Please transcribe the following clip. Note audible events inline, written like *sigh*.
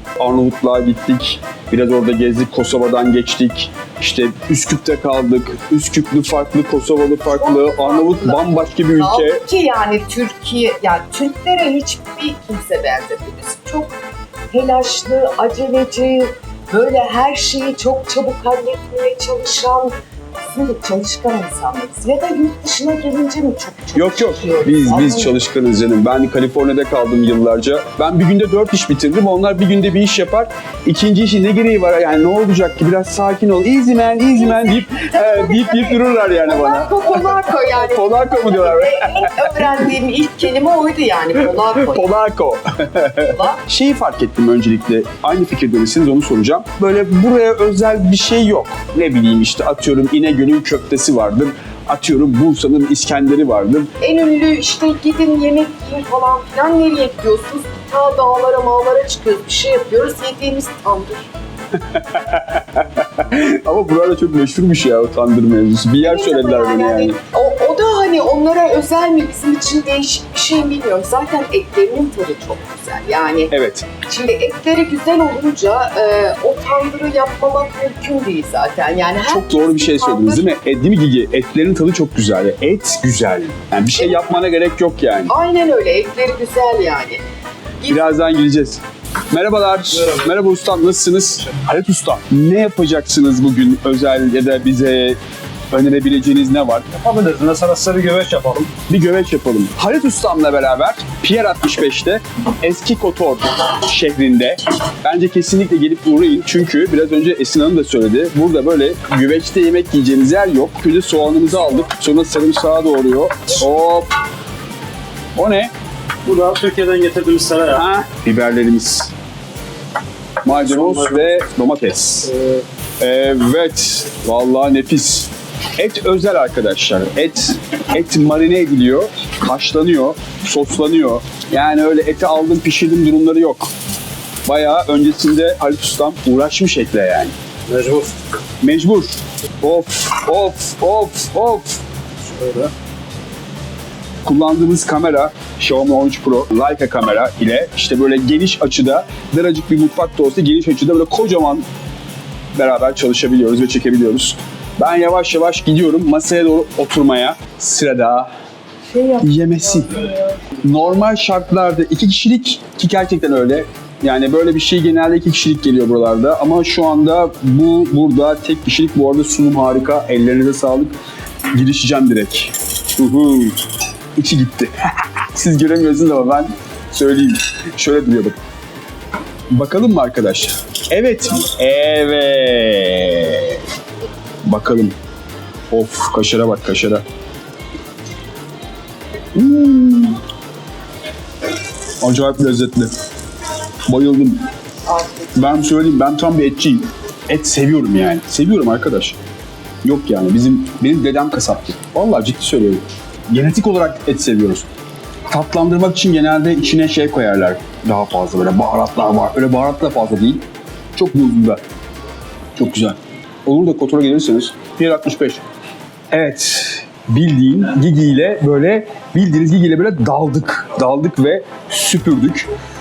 Arnavutluğa gittik. Biraz orada gezdik. Kosova'dan geçtik. İşte Üsküp'te kaldık. Üsküplü farklı, Kosovalı farklı. Çok Arnavut farklı. bambaşka bir ülke. Kaldı ki yani Türkiye, yani Türklere hiçbir kimse benzemiyoruz. Çok telaşlı, aceleci, böyle her şeyi çok çabuk halletmeye çalışan, aslında çalışkan insanlarız. Ya da yurt dışına gelince mi çok Yok yok. Biz biz çalışkanız canım. Ben Kaliforniya'da kaldım yıllarca. Ben bir günde dört iş bitirdim. Onlar bir günde bir iş yapar. İkinci işin ne gereği var? Yani ne olacak ki? Biraz sakin ol. Easy man, easy man deyip, e, deyip, deyip dururlar yani bana. Polako, Polako yani. *laughs* Polako mu diyorlar? İlk öğrendiğim ilk kelime oydu yani Polako. *laughs* Polako. Pola. *laughs* Şeyi fark ettim öncelikle. Aynı fikirde misiniz onu soracağım. Böyle buraya özel bir şey yok. Ne bileyim işte atıyorum İnegöl'ün köftesi vardır. Atıyorum Bursa'nın İskender'i vardır. En ünlü işte gidin yemek yiyin falan filan nereye gidiyorsunuz? Ta dağlara mağlara çıkıyoruz bir şey yapıyoruz yediğimiz tandır. *laughs* Ama burada çok meşhurmuş ya o tandır mevzusu. Bir yer söylediler bana yani. o, o da hani onlara özel mi bizim için değişik bir şey bilmiyorum. Zaten etlerinin tadı çok güzel. Yani Evet. şimdi etleri güzel olunca e, o tandırı yapmamak mümkün değil zaten. Yani Çok doğru bir şey söylediniz değil mi? E, değil mi Gigi? Etlerin tadı çok güzel. Et güzel. Yani bir şey yapmana gerek yok yani. Aynen öyle etleri güzel yani. Birazdan gireceğiz. Merhabalar. Merhaba ustam nasılsınız? Halit usta. Ne yapacaksınız bugün özel ya da bize önerebileceğiniz ne var? Yapabiliriz. Mesela size bir güveç yapalım. Bir güveç yapalım. Halit ustamla beraber Pier 65'te eski Kotor şehrinde bence kesinlikle gelip uğrayın. Çünkü biraz önce Esin Hanım da söyledi. Burada böyle güveçte yemek yiyeceğiniz yer yok. Önce soğanımızı aldık. Sonra sarımsağı doğruyor. Hop. O ne? Bu da Türkiye'den getirdiğimiz tereyağı. Ha, biberlerimiz. Maydanoz ve domates. Evet, vallahi nefis. Et özel arkadaşlar. Et et marine ediliyor, haşlanıyor, soslanıyor. Yani öyle eti aldım pişirdim durumları yok. Bayağı öncesinde Halit Ustam uğraşmış etle yani. Mecbur. Mecbur. Of, of, of, of. Şöyle. Kullandığımız kamera Xiaomi 13 Pro Leica kamera ile işte böyle geniş açıda daracık bir mutfak da olsa geniş açıda böyle kocaman beraber çalışabiliyoruz ve çekebiliyoruz. Ben yavaş yavaş gidiyorum masaya doğru oturmaya. Sırada Şey yemesi. Normal şartlarda iki kişilik ki gerçekten öyle. Yani böyle bir şey genelde iki kişilik geliyor buralarda. Ama şu anda bu burada tek kişilik. Bu arada sunum harika. Ellerinize sağlık. Girişeceğim direkt. Uhu. İçi gitti. Siz göremiyorsunuz ama ben söyleyeyim. Şöyle duruyor bak. Bakalım mı arkadaşlar? Evet mi? Evet. Bakalım. Of kaşara bak kaşara. Hmm. Acayip lezzetli. Bayıldım. Ben söyleyeyim ben tam bir etçiyim. Et seviyorum yani. Seviyorum arkadaş. Yok yani bizim benim dedem kasaptı. Vallahi ciddi söylüyorum. Genetik olarak et seviyoruz. tatlandırmak için genelde içine şey koyarlar. Daha fazla böyle baharatlar var. Öyle baharat da fazla değil. Çok buzlu Çok güzel. Olur da Kotor'a gelirseniz 1.65. Evet. Bildiğin Gigi ile böyle bildiğiniz Gigi ile böyle daldık. Daldık ve süpürdük.